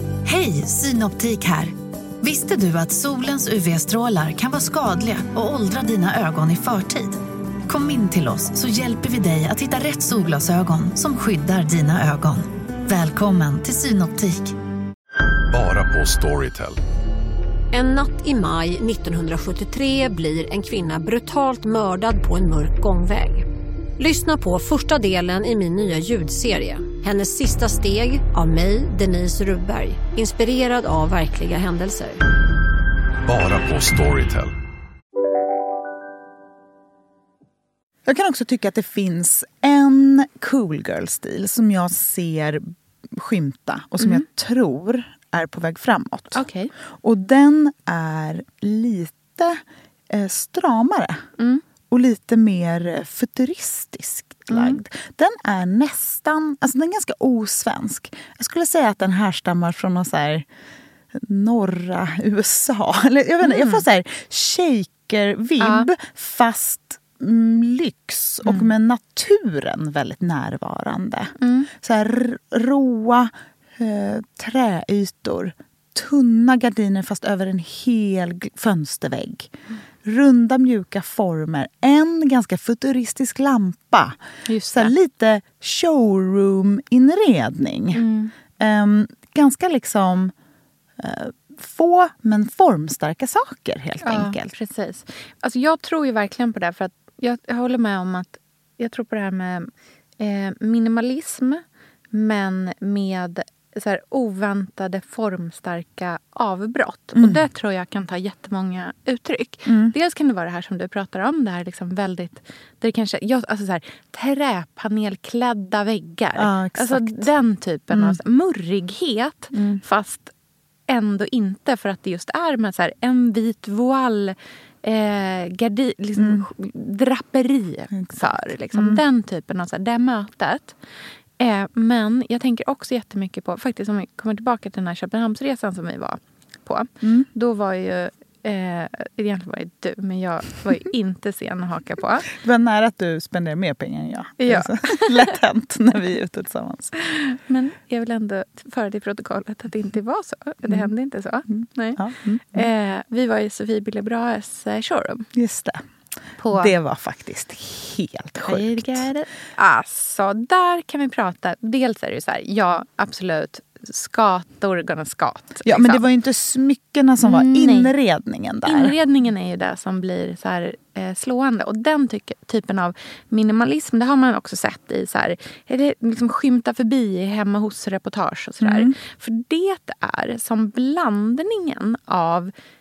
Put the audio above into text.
Hej, Synoptik här. Visste du att solens UV-strålar kan vara skadliga och åldra dina ögon i förtid? Kom in till oss så hjälper vi dig att hitta rätt solglasögon som skyddar dina ögon. Välkommen till Synoptik. Bara på Storytel. En natt i maj 1973 blir en kvinna brutalt mördad på en mörk gångväg. Lyssna på första delen i min nya ljudserie. Hennes sista steg av mig, Denise Rubberg. Inspirerad av verkliga händelser. Bara på Storytel. Jag kan också tycka att det finns en cool girl-stil som jag ser skymta och som jag tror är på väg framåt. Okej. Och den är lite eh, stramare och lite mer futuristiskt lagd. Den är nästan, alltså den är ganska osvensk. Jag skulle säga att den härstammar från någon så här norra USA. Eller, jag, vet inte, jag får så här shaker-vibb fast mm, lyx och med naturen väldigt närvarande. Så här råa eh, träytor. Tunna gardiner fast över en hel fönstervägg. Runda mjuka former. En ganska futuristisk lampa. Så lite showroom-inredning. Ehm, ganska liksom eh, få men formstarka saker helt enkelt. Ja, precis. Alltså jag tror ju verkligen på det. För att jag, jag håller med om att jag tror på det här med eh, minimalism men med så här, oväntade formstarka avbrott. Och det tror jag kan ta jättemånga uttryck. Dels kan det vara det här som du pratar om. Det här liksom väldigt... Där det kanske, ja, alltså så här, träpanelklädda väggar. Ja, alltså den typen av så här, murrighet fast ändå inte för att det just är med så här, en vit voal, eh, gardi, liksom, draperi för. Liksom, Mm. Den typen av så här, det mötet. Eh, men jag tänker också jättemycket på, faktiskt om vi kommer tillbaka till den här Köpenhamnsresan som vi var på. Mm. Då var ju, eh, egentligen var det du, men jag var inte sen att haka på. Det var nära att du spenderar mer pengar än jag. Ja. Alltså, lätt hänt när vi är ute tillsammans. Men jag vill ändå föra till protokollet att det inte var så. Det Mm. hände inte så. Nej. Ja, mm, Eh, vi var i Sofie Bille Brahes eh, showroom. Just det. På- Det var faktiskt helt sjukt. Alltså, där kan vi prata. Dels är det så här, ja absolut, skator gonna skat. Ja, men det var ju inte smyckena som var Nej. inredningen där. Inredningen är ju det som blir så här, eh, slående. Och den tyck- typen av minimalism det har man också sett i så här, är det liksom skymta förbi i hemma hos-reportage och sådär. Mm. För det är som blandningen av